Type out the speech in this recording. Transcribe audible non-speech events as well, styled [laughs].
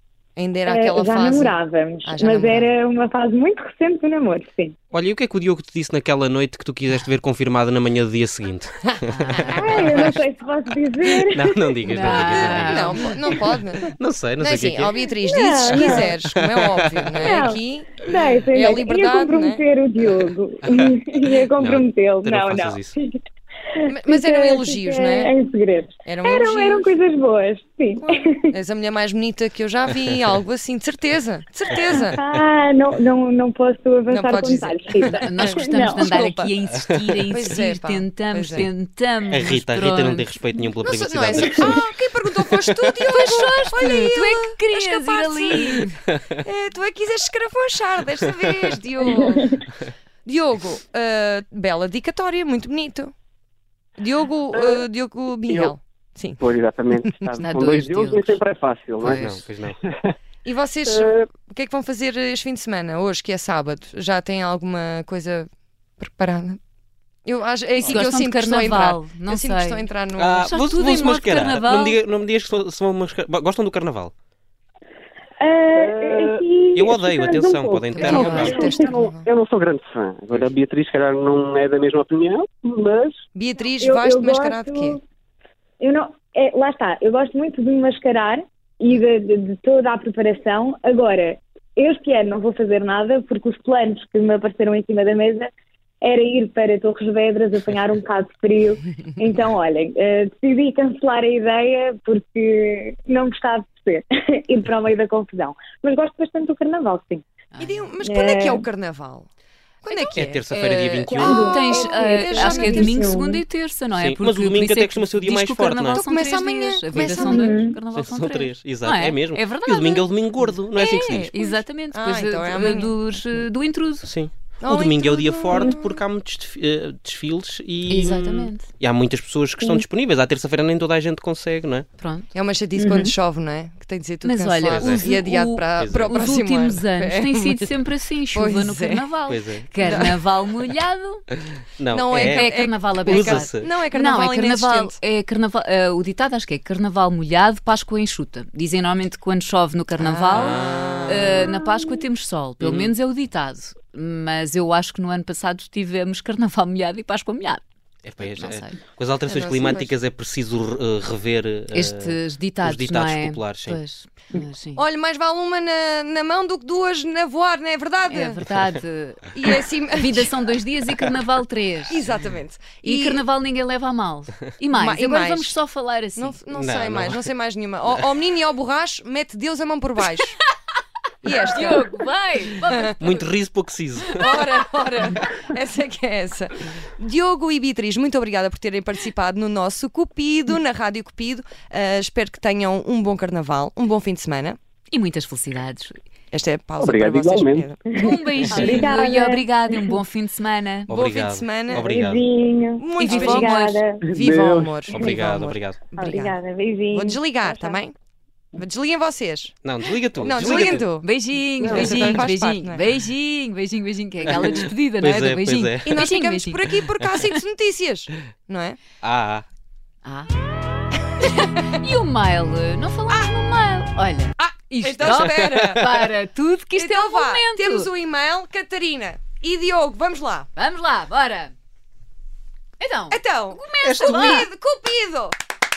Ainda era Eh, aquela já fase. namorávamos, Ah, mas já namorava. era uma fase muito recente do namoro, sim. [laughs] Olha, e o que é que o Diogo te disse naquela noite que tu quiseste ver confirmada na manhã do dia seguinte? Ah, eu não sei se posso dizer. Não, não digas, não, digas, não digas. Não, po- não pode. Não, Não sei, não, é sei o que é assim, que é. ó Beatriz, dizes se Não, não. quiseres, como é óbvio, não é? Não. Aqui. Não, isso É a ia- liberdade, Ia comprometer o Diogo. [laughs] ia comprometê-lo. tu não Não, faças não. isso. Mas- Mas Fica- eram elogios, fica não é? Em segredo. Eram Eram, eram elogios. coisas boas, sim. És a mulher mais bonita que eu já vi, algo assim, de certeza, de certeza. Ah, não, não, não posso avançar podes com detalhes, Rita. Nós gostamos de Não. andar Desculpa. aqui a insistir, a Pois insistir, é, pá. tentamos, Pois é. tentamos. A Rita, a mas Rita não pronto. tem respeito nenhum pela Não, sei- não é privacidade. assim. Ah, quem perguntou foste tu, Diogo? Olha ele. Tu é que querias és ir capaz ali. É, tu é que quiseste escrafonchar desta vez, Diogo. Diogo, ah, bela dedicatória, muito bonito. Diogo, ah, Diogo Miguel. Sim. Pois, exatamente. Está Está com dois dois Diogos nem Diogos. sempre é fácil, não Pois é? não, pois não. E vocês, Eh, o que é que vão fazer este fim de semana, hoje, que é sábado? Já têm alguma coisa preparada? Eu acho, é assim que eu Gostam sinto de que estou a entrar. carnaval, não eu sei. sinto que estou a entrar no. Ah, Está vou- tudo em vou-se modo mascarar. carnaval. Não me, diga- não me digas que são- são mascar... Gostam do carnaval? Ah, aqui Eu odeio, estamos um atenção, pouco. podem ter. Não, uma- não. detesto Eu não, carnaval. eu não sou grande fã. Agora, a Beatriz, se calhar, não é da mesma opinião, mas Beatriz, Eu- vais-te eu mascarar de gosto- quê? Eu não, é, lá está, eu gosto muito de me mascarar e de, de- de toda a preparação. Agora, este ano não vou fazer nada porque os planos que me apareceram em cima da mesa era ir para Torres Vedras apanhar um bocado de [laughs] frio. Então, olhem, eh, decidi cancelar a ideia porque não gostava de ser [laughs] ir para o meio da confusão. Mas gosto bastante do carnaval, sim. Ah. E digo, mas quando é que é o carnaval? Quando Então é que É é? terça-feira, dia Eh, 21. quando? Tens, É, ah, é, já acho que é não domingo, tem segunda filme. e terça, não é? Sim, mas o domingo por isso até é que costuma ser o dia diz mais que forte, não é? carnaval Então são começa três amanhã, dias. A vida começa são amanhã. dois, o carnaval são, São três. três, exato, Não é? é mesmo. É E o verdade. domingo é o domingo gordo, não é assim que se É. diz? Exatamente, Ah, depois então é eh, amanhã. dos, eh, do intruso. Sim. Oh, o domingo é o dia então- forte porque há muitos desfi- eh, desfiles e, Exatamente. e há muitas pessoas que estão disponíveis. À terça-feira nem toda a gente consegue, não é? Pronto. É uma chatice Uhum. quando chove, não é? Que tem de ser tudo Mas olha, cancelado os- e adiado o- para, para o Os próximo últimos ano. É. anos têm sido sempre assim, [laughs] chuva Pois no é. carnaval. Pois é. Carnaval molhado. Não, Não É, é- carnaval é- aberto. usa-se. Não, é Não, carnaval é carnaval, inexistente. é carnaval eh, o ditado acho que é carnaval molhado, Páscoa enxuta. Dizem normalmente que quando chove no carnaval, Ah. eh, na Páscoa temos sol, pelo [laughs] Uhum. menos é o ditado. Mas eu acho que no ano passado tivemos carnaval molhado e Páscoa molhada. É, pá, é- Não é- sei. com as alterações Eu não sei, climáticas é preciso eh, rever eh, Estes ditados, os ditados não é? populares, sim. Pois, mas sim. Olha, mais vale uma na, na mão do que duas na voar, não é verdade? É verdade. E é assim. [laughs] A vida são dois dias e carnaval três. Exatamente. E, carnaval ninguém leva a mal. E mais, Ma- e agora mais. vamos só falar assim. Não, não Não, sei não. mais, não sei mais nenhuma. Ó ó menino e ao borracho, mete Deus a mão por baixo. e esta? Diogo, vai! [laughs] vamos. muito riso, pouco siso. Ora, ora, essa é que é essa. Diogo e Beatriz, muito obrigada por terem participado no nosso Cupido, na Rádio Cupido. Ah, espero que tenham um bom carnaval, um bom fim de semana. E muitas felicidades. Esta é a pausa Obrigado, para vocês. igualmente. Pedro. Um beijinho Obrigada. e obrigado e um bom fim de semana. [laughs] Bom fim de semana. Obrigado. Beijinho. Muito E viva o obrigada. amor. Obrigada. Viva o Deus. amor. Viva o Obrigado, amor. obrigado. Obrigada. Beijinho. Vou desligar, Tchau, tchau. tá bem? Desliguem vocês. Não, desliga tu. Não, desliga desliguem tu. tu. Beijinhos, Não, isso beijinhos, também faz parte, beijinho, não é? beijinho, beijinho, beijinho, que é [laughs] aquela despedida, não Pois é? é, Do pois beijinho. é. E nós Beijinho, ficamos beijinho. por aqui porque há cinco notícias, não é? Ah, ah. Ah. [laughs] e o mail? Não falámos no mail. Olha, ah, isto Então [laughs] espera. para tudo que isto é então o vá, momento. temos o e-mail, Catarina e Diogo, vamos lá. Vamos lá, bora. Então, Então, começa lá. Cupido, Cupido,